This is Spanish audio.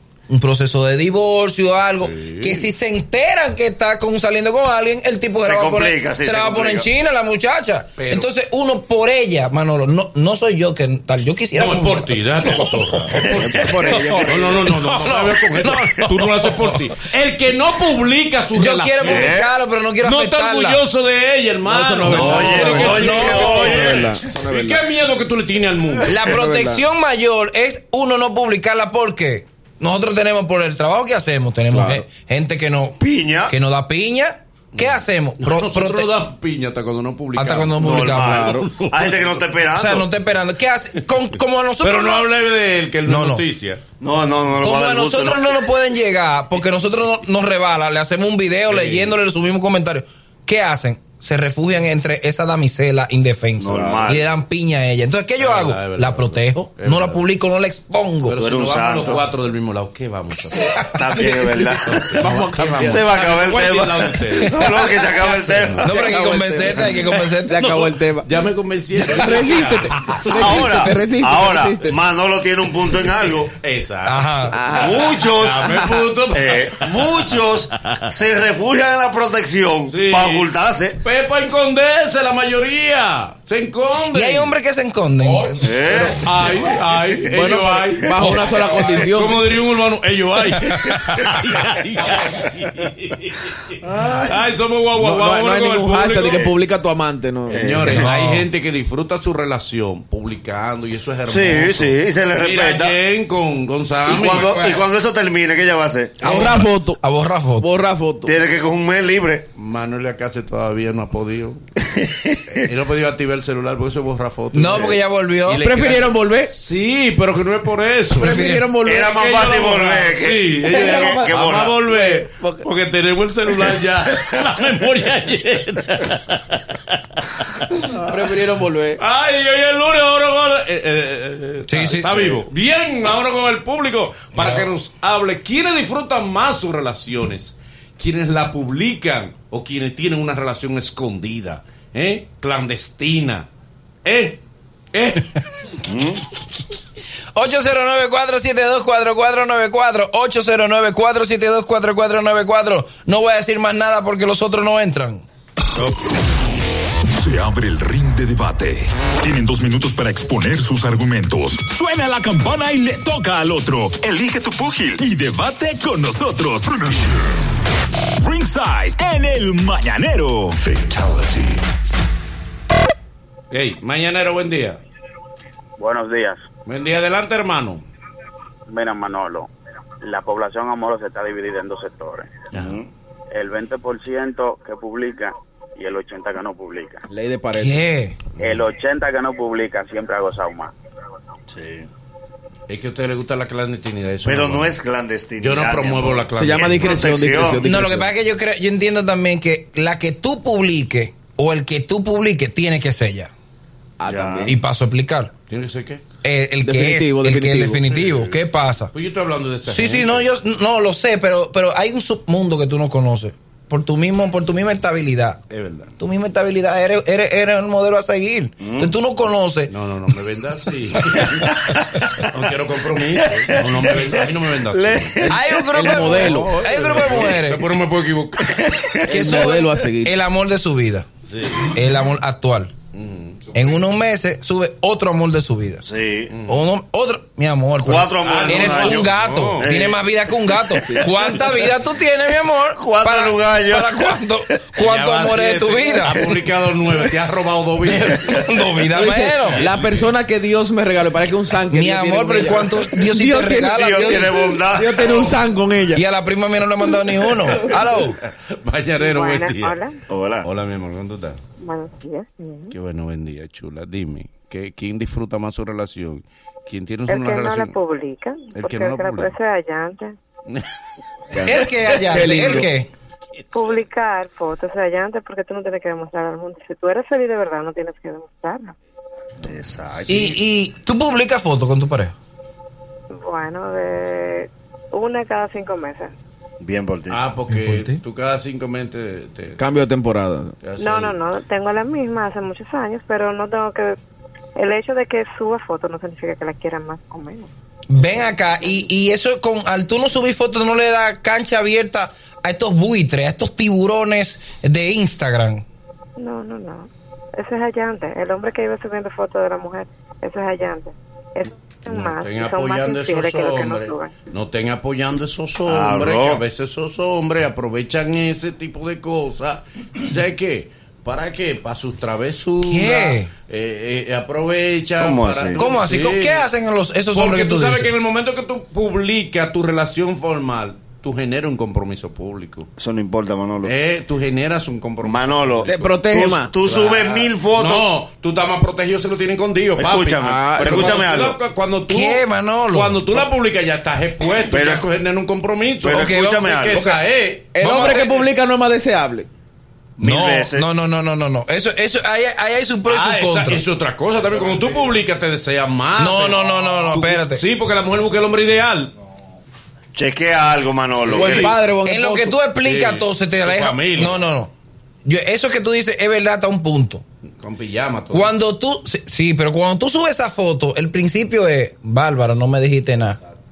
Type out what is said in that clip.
un proceso de divorcio, algo, Sí. que si se enteran que está con, saliendo con alguien, el tipo se, Se la va a poner- complica, sí, se se la va a poner en complica. China, la muchacha. Pero- Entonces uno por ella, Manolo, no, no soy yo que tal, yo quisiera... No, es por ti, déjate cotorra. Es por ella. No, no, no, no, no, no, me hables con eso. Tú no lo haces por ti. El que no publica su Yo relación. quiero publicarlo, pero no quiero No está afectarla. orgulloso de ella, hermano. No, eso no es verdad. Oye, Oye, oye, oye, oye. oye. ¿Y qué miedo que tú le tienes al mundo? La protección mayor es uno no publicarla porque nosotros tenemos por el trabajo que hacemos, tenemos Claro. ge- gente que no Piña. que no da piña. ¿Qué hacemos? Pro- prote- Nosotros da piña hasta cuando no publicamos. hasta cuando no publicamos. Normal. Hay gente que no está esperando. O sea, no está esperando. ¿Qué hace? Con- como a nosotros Pero no hable de él, que él no, No, es no. noticia. No, no, no. no como va a dar gusto, nosotros no nos pueden llegar porque nosotros no- nos rebala, le hacemos un video leyéndole, le subimos un comentario. ¿Qué hacen? Se refugian entre esa damisela indefensa Normal. y le dan piña a ella. Entonces, ¿qué yo Es hago? verdad, es verdad. la protejo, Es no la verdad. publico, no la expongo. Pero Tú si eres nos un vamos los santo. cuatro del mismo lado, ¿qué vamos a hacer? Está bien, es verdad. Vamos, se va a acabar el ¿Cuál es el lado de tema. ustedes? No, no, que se acaba el tema. no, pero hay que convencerte, hay que Se convencerte. acabó el tema. Ya me convencí. Resístete. Ahora, resístete, resístete, ahora, resístete. Manolo tiene un punto en algo. Exacto. Ah, Ajá. Muchos, Dame punto. eh, muchos se refugian en la protección Sí. para ocultarse. Pepa esconderse, la mayoría. Se esconde. Y hay hombres que se esconden. Eh, Ay, ay, Bueno, ellos hay. bajo una sola condición. Como diría un hermano, ellos hay. ay, ay, ay. Ay, somos guau, No, guau, no, guau. no hay con el ningún hashtag de que público. publica tu amante, no. Eh, Señores, No. hay gente que disfruta su relación publicando y eso es hermoso. Sí, sí, y se le Mira, respeta. Jen con y, Gonzalo. cuando, y cuando eso termine, ¿qué ella va a hacer? A borrar foto. A borrar fotos. Borra foto. Tiene que coger un mes libre. Manuel Acase todavía no ha podido. y no ha podido activar el celular porque eso borra fotos. No, porque ya volvió. Y le- Prefirieron volver. Sí, pero que no es por eso. Prefirieron volver. Era más Que ellos fácil lo borraron. volver que- Sí, que- ellos dijeron, que- que vamos borrar. a volver. Porque- Porque tenemos el celular ya. la memoria llena. Prefirieron volver. Ay, hoy es lunes, ahora con. eh, eh, eh, Sí, está, sí. está vivo. Bien, ahora con el público para que nos hable. ¿Quiénes disfrutan más sus relaciones? ¿Quiénes la publican? ¿O quienes tienen una relación escondida? ¿Eh? Clandestina. ¿Eh? ¿Eh? 809-472-4494. 809-472-4494. No voy a decir más nada porque los otros no entran. Se abre el ring de debate. Tienen dos minutos para exponer sus argumentos. Suena la campana y le toca al otro. Elige tu púgil y debate con nosotros. Ringside en el mañanero. Hey, mañanero, buen día. Buenos días. Buen día, adelante, hermano. Mira, Manolo. la población amorosa está dividida en dos sectores. El 20% que publica y el 80% que no publica. Ley de pared. ¿Qué? El 80% que no publica siempre ha gozado más. Sí. Es que a usted le gusta la clandestinidad. eso Pero me no gusta. es clandestinidad. Yo no promuevo la Se llama Es discreción, protección. discreción, No, lo que discreción. pasa es que yo creo, yo entiendo también que la que tú publiques o el que tú publiques tiene que ser ya. Ah, Ya. también. Y paso a explicar. ¿Tiene que ser qué? Eh, El, que es, Definitivo, el que es definitivo. definitivo. ¿Qué pasa? Pues yo estoy hablando de esa Sí, sí, gente. no, yo no lo sé, pero, pero hay un submundo que tú no conoces. Por tu mismo, por tu misma estabilidad. Es verdad. Tu misma estabilidad, eres, eres, eres un modelo a seguir. Entonces tú no conoces. No, no, no me vendas así. no quiero compromiso. No, no me vendas. A mí no me vendas así. Hay un grupo El de modelo. mujeres- Hay un grupo de mujeres Pero me puedo equivocar. que El suben modelo a seguir. el amor de su vida. Sí. El amor actual. En unos meses sube otro amor de su vida. Sí. Uno- otro, mi amor. pero Cuatro amores Eres en un año. un gato. No. Tienes más vida que un gato. ¿Cuánta vida tú tienes, mi amor? Cuatro en un gallo. ¿Para cuánto, Ya cuánto va amor es de tu siete. vida? Ha publicado nueve. Te has robado dos vidas. Dos vidas Tú dices, menos. la persona que Dios me regaló, parece que un san que Mi Dios tiene amor, con pero ¿y ella. cuánto Dios sí te tiene- regala? Dios Dios- tiene bondad. Dios tiene un san con ella. Y a la prima mía no le he mandado ni uno. Aló. Mañanero, Buenas, buen día. hola. Hola. Hola, mi amor, ¿cómo tú estás? Buenos días. bien. Qué bueno, buen día, chula. Dime, ¿qué, ¿quién disfruta más su relación? ¿Quién tiene El una que no relación? la publica, que porque no la el que la publica. puede allante. ¿El qué, Allá? Qué lindo. ¿El qué? Publicar fotos de allante porque tú no tienes que demostrar al mundo. Si tú eres feliz de verdad, no tienes que demostrarlo. Exacto. Y, y tú publicas fotos con tu pareja. Bueno, de una cada cinco meses. Bien por ti. Ah, ¿Por porque ti? tú cada cinco meses te... te- Cambio de temporada. te haces No, el- no, no. Tengo la misma hace muchos años, pero no tengo que... El hecho de que suba fotos no significa que la quieran más o menos. Ven acá, y, y eso con al tú no subir fotos no le da cancha abierta a estos buitres, a estos tiburones de Instagram. No, no, no. Eso es allante. El hombre que iba subiendo fotos de la mujer, eso es allante. Eso es No más. estén y Son más apoyando infieles esos que los que no hombres. suben. No estén apoyando esos Ah, hombres. bro. que a veces esos hombres aprovechan ese tipo de cosas. ¿Sabes qué? ¿Para qué? Para sus travesuras. ¿Qué? Eh, eh, aprovechan. ¿Cómo para- así? ¿Cómo así? Sí. ¿Con- ¿Qué hacen los, esos hombres Porque que tú tú sabes que en dices? el momento que tú publicas tu relación formal, tú generas un compromiso público. Eso no importa, Manolo. Eh, tú generas un compromiso. Manolo. Te protege tú, más. Tú subes mil fotos. No, tú estás más protegido si lo tienen contigo, papi. Ah, Escúchame, pero cuando escúchame tú algo. la- cuando tú, ¿Qué, Manolo? Cuando tú la publicas ya estás expuesto, Pero- ya generas un compromiso. Pero Ok, escúchame vamos, algo. que esa es. El Vamos hombre a que hacer- publica no es más deseable. Mil no, veces. no, no, no, no, no, no. Eso, eso, ahí, ahí hay su pro y Ah, su esa- contra. es otra cosa también. Cuando tú publicas te deseas más. No, Te- no, no, no, no, Tú- espérate. Sí, porque la mujer busca el hombre ideal. Chequea algo, Manolo. Buen que- padre, buen En lo que tú esposo. explicas Sí, todo se te tu aleja. familia. No, no, no. Yo, eso que tú dices es verdad hasta un punto. Con pijama. todo. Cuando tú, sí, sí, pero cuando tú subes esa foto, el principio es, Bárbaro, no me dijiste nada.